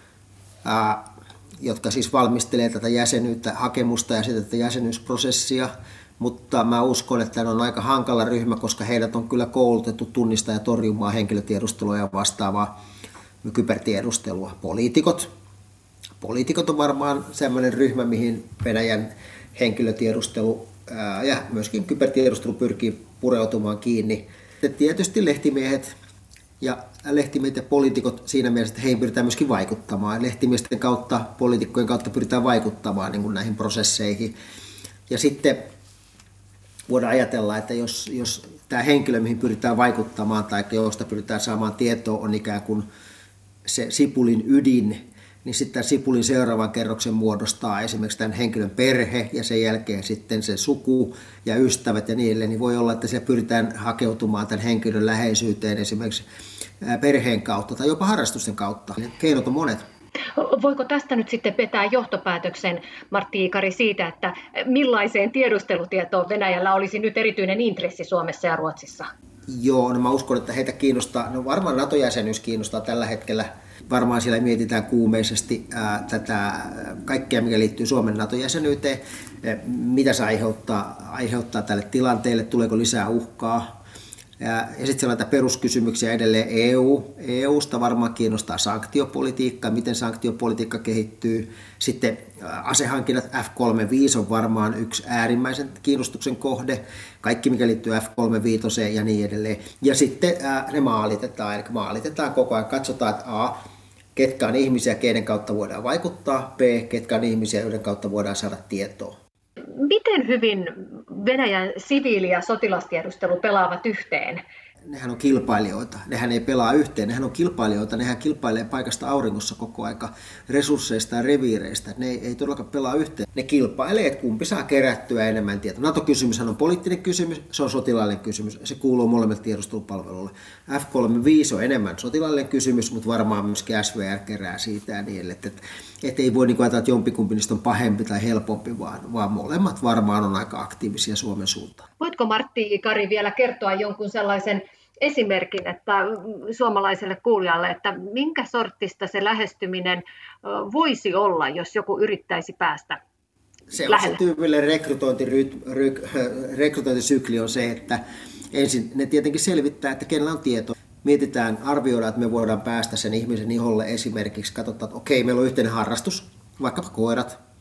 ää, jotka siis valmistelee tätä jäsenyyttä, hakemusta ja sitä jäsenyysprosessia. mutta mä uskon, että ne on aika hankala ryhmä, koska heidät on kyllä koulutettu tunnistaa ja torjumaan henkilötiedustelua ja vastaavaa kybertiedustelua. Poliitikot. Poliitikot on varmaan sellainen ryhmä, mihin Venäjän henkilötiedustelu ja myöskin kybertiedustelu pyrkii pureutumaan kiinni. Ja tietysti lehtimiehet ja lehtimiehet ja poliitikot siinä mielessä, että heihin pyritään myöskin vaikuttamaan. Lehtimiesten kautta, poliitikkojen kautta pyritään vaikuttamaan niin kuin näihin prosesseihin. Ja sitten voidaan ajatella, että jos, jos tämä henkilö, mihin pyritään vaikuttamaan tai josta pyritään saamaan tietoa, on ikään kuin se sipulin ydin, niin sitten sipulin seuraavan kerroksen muodostaa esimerkiksi tämän henkilön perhe ja sen jälkeen sitten se suku ja ystävät ja niille, niin voi olla, että siellä pyritään hakeutumaan tämän henkilön läheisyyteen esimerkiksi perheen kautta tai jopa harrastusten kautta. Keinot on monet. Voiko tästä nyt sitten vetää johtopäätöksen, Martti Ikari, siitä, että millaiseen tiedustelutietoon Venäjällä olisi nyt erityinen intressi Suomessa ja Ruotsissa? Joo, no mä uskon, että heitä kiinnostaa, no varmaan NATO-jäsenyys kiinnostaa tällä hetkellä. Varmaan siellä mietitään kuumeisesti ää, tätä kaikkea, mikä liittyy Suomen NATO-jäsenyyteen. Mitä se aiheuttaa, aiheuttaa tälle tilanteelle, tuleeko lisää uhkaa, ja, sitten siellä on peruskysymyksiä edelleen EU. EUsta varmaan kiinnostaa sanktiopolitiikka, miten sanktiopolitiikka kehittyy. Sitten asehankinnat F-35 on varmaan yksi äärimmäisen kiinnostuksen kohde. Kaikki, mikä liittyy F-35 ja niin edelleen. Ja sitten ne maalitetaan, eli maalitetaan koko ajan. Katsotaan, että A, ketkä on ihmisiä, keiden kautta voidaan vaikuttaa, B, ketkä on ihmisiä, joiden kautta voidaan saada tietoa. Miten hyvin Venäjän siviili- ja sotilastiedustelu pelaavat yhteen? nehän on kilpailijoita. Nehän ei pelaa yhteen, nehän on kilpailijoita, nehän kilpailee paikasta auringossa koko aika resursseista ja reviireistä. Ne ei, ei todellakaan pelaa yhteen. Ne kilpailee, että kumpi saa kerättyä enemmän tietoa. NATO-kysymyshän on poliittinen kysymys, se on sotilaallinen kysymys, se kuuluu molemmille tiedustelupalveluille. F-35 on enemmän sotilaallinen kysymys, mutta varmaan myöskin SVR kerää siitä ja niin, että, että, ei voi niin ajatella, että jompikumpi niistä on pahempi tai helpompi, vaan, vaan molemmat varmaan on aika aktiivisia Suomen suuntaan. Voitko Martti Kari vielä kertoa jonkun sellaisen esimerkin että suomalaiselle kuulijalle, että minkä sortista se lähestyminen voisi olla, jos joku yrittäisi päästä se on lähelle. se tyypillinen rekrytointisykli on se, että ensin ne tietenkin selvittää, että kenellä on tieto. Mietitään, arvioidaan, että me voidaan päästä sen ihmisen iholle esimerkiksi. Katsotaan, että okei, meillä on yhteinen harrastus, vaikkapa koirat,